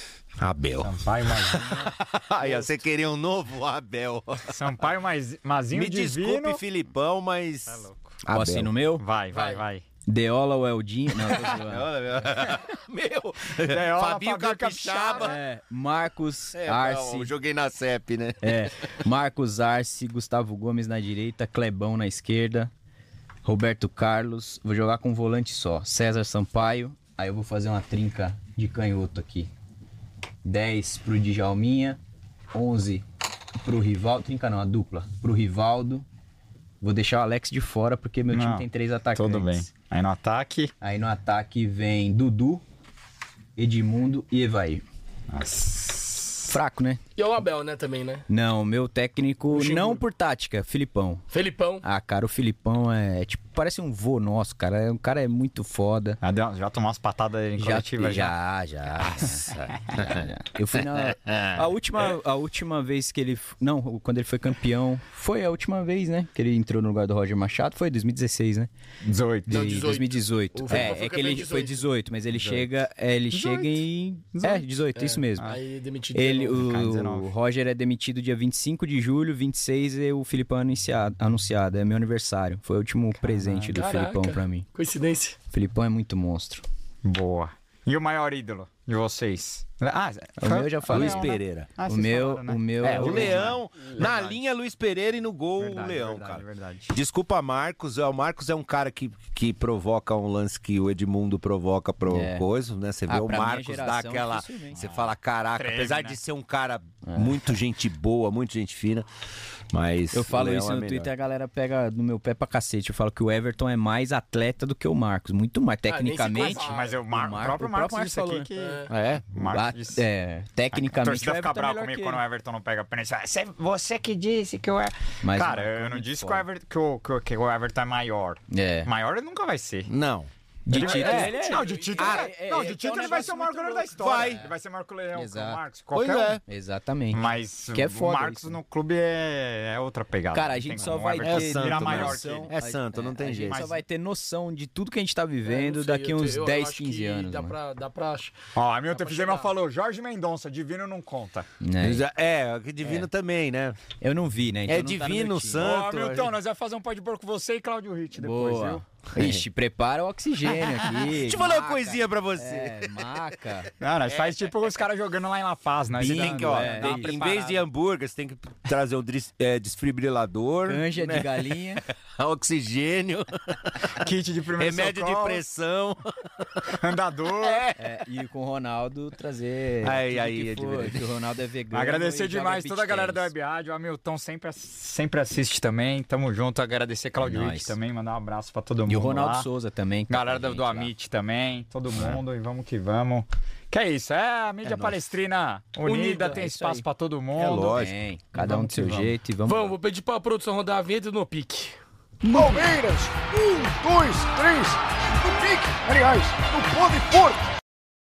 Abel. Sampaio, Mazinho. Aí, ó, você queria um novo Abel. Sampaio, Maz- Mazinho, Me Divino. desculpe, Filipão, mas. Abel. Posso ir no meu? Vai, vai, vai. Deola ou Eldinho? Não, tô zoando. É, meu. Deola, É, Fabinho Fabinho Capixaba. É, Marcos, É, Arce. não, joguei na CEP, né? É, Marcos Arce, Gustavo Gomes na direita, Clebão na esquerda, Roberto Carlos. Vou jogar com um volante só. César Sampaio. Aí eu vou fazer uma trinca de canhoto aqui. 10 pro Djalminha, 11 pro Rivaldo. Trinca não, a dupla. Pro Rivaldo. Vou deixar o Alex de fora porque meu time Não, tem três atacantes. Tudo bem. Aí no ataque. Aí no ataque vem Dudu, Edmundo e Evair. Nossa. fraco, né? E é o Abel, né, também, né? Não, meu técnico, Luxemburgo. não por tática, Filipão. Felipão. Ah, cara, o Filipão é tipo, parece um vô nosso, cara. É- O cara é muito foda. Ah, deu- Já tomou umas patadas em Já, coletiva já, já. já. já. Eu fui na. A última, a última vez que ele. f- Não, quando ele foi campeão. Foi a última vez, né? Que ele entrou no lugar do Roger Machado. Foi em 2016, né? 18. De Não, 18. 2018. O Filipão É, foi é que ele campeão em foi 18, mas ele chega. é, ele chega em. É, 18, isso mesmo. Aí é demitido. de Ele, novo. Ficar em o, 19. o Roger é demitido dia 25 de julho, 26 é o Filipão anunciado, anunciado. É meu aniversário. Foi o último presente do Caraca. Filipão pra mim. Coincidência. O Filipão é muito monstro. Boa. E o maior ídolo de vocês? Ah, O meu eu já falei. Luiz Pereira. Ah, o vocês meu, falaram, né? o meu É, o Leão, na linha Luiz Pereira e no gol o Leão, cara. verdade. Desculpa, Marcos. é, O Marcos é um cara que, que provoca um lance que o Edmundo provoca pro É. coisa, né? Você vê Ah, o pra minha Marcos dar geração, aquela. dificilmente. É. Você fala, caraca, apesar de ser um cara muito gente boa, muito gente fina, mas. Eu falo o Leão isso é no melhor. Twitter, a galera pega no meu pé pra cacete. Eu falo que o Everton é mais atleta do que o Marcos. Muito mais, Ah, nem se tecnicamente. compara. Mas eu, Mar... O o, Marco- próprio o próprio Marcos Marcos disse aqui falou, que... É, O Marcos bate- disse. é, A tecnicamente. torcida o fica Everton é brava melhor comigo que quando o ele. Everton não pega a pênalti. Ah, cê- Você que disse que eu é. Mas Cara, o Marcos eu é não muito disse que o, foda. Everton, que, o, que o- que o Everton é maior. É. Maior ele nunca vai ser. Não. De Ele vai- título, é, ele é. Não, de título, Ah, é- é- não, é- de é um título ele vai negócio ser o maior muito goleirão da louco. história. Vai. Ele vai ser o maior que o Leão, que o Exato. Marcos, Pois qualquer um. é. Exatamente. Mas Que é o foda Marcos isso, né? no clube é, é outra pegada. Cara, a Não gente tem só como. O vai Everton ter santo, virar né? maior É que... noção- É santo, não tem a jeito. gente só Mas- vai ter noção de tudo que a gente tá É, vivendo não sei, daqui eu te- uns eu 10, acho que 15 anos. né? Dá mano. pra, dá pra. Ó, Hamilton Fizema chegar. falou, Jorge Mendonça, divino não conta. Né? É, o que divino também, né? Eu não vi, né? Então É não tá no divino, meu time. Ô, santo. Hamilton, nós vamos fazer um pó de porco você e Claudio Ritt depois, viu? Boa. Ixi, prepara o oxigênio aqui. Deixa eu falar uma maca. coisinha pra você. É, maca. Não, nós faz tipo os caras jogando lá em La Paz, nós Tem dando, que, ó, é, tem- dá uma em preparada. vez de hambúrguer, você tem que trazer um dris- é, desfibrilador, Canja Né? de galinha. oxigênio, kit de primeiro remédio de socorro, pressão. andador. É, e com o Ronaldo trazer. Aí, tudo aí, que é for, diferente. que o Ronaldo é vegano. Agradecer e joga demais beach toda a galera da tennis. Web Rádio. O Hamilton sempre, ass- sempre assiste também. Tamo junto. Agradecer Claudio É Ritt nóis. também. Mandar um abraço pra todo mundo. E o Ronaldo lá. Souza também. que tá Galera com a do, do gente lá. Amit também, todo mundo, e vamos que vamos. Que é isso, Né? é a mídia palestrina unida, Unida, tem é isso espaço aí. pra todo mundo. É lógico. Tem, cada um Vamos do que seu vamos. jeito e vamos. Vamos, vou pedir pra produção rodar a vinheta no pique. Palmeiras, um, dois, três, no pique, aliás, no pó de porco.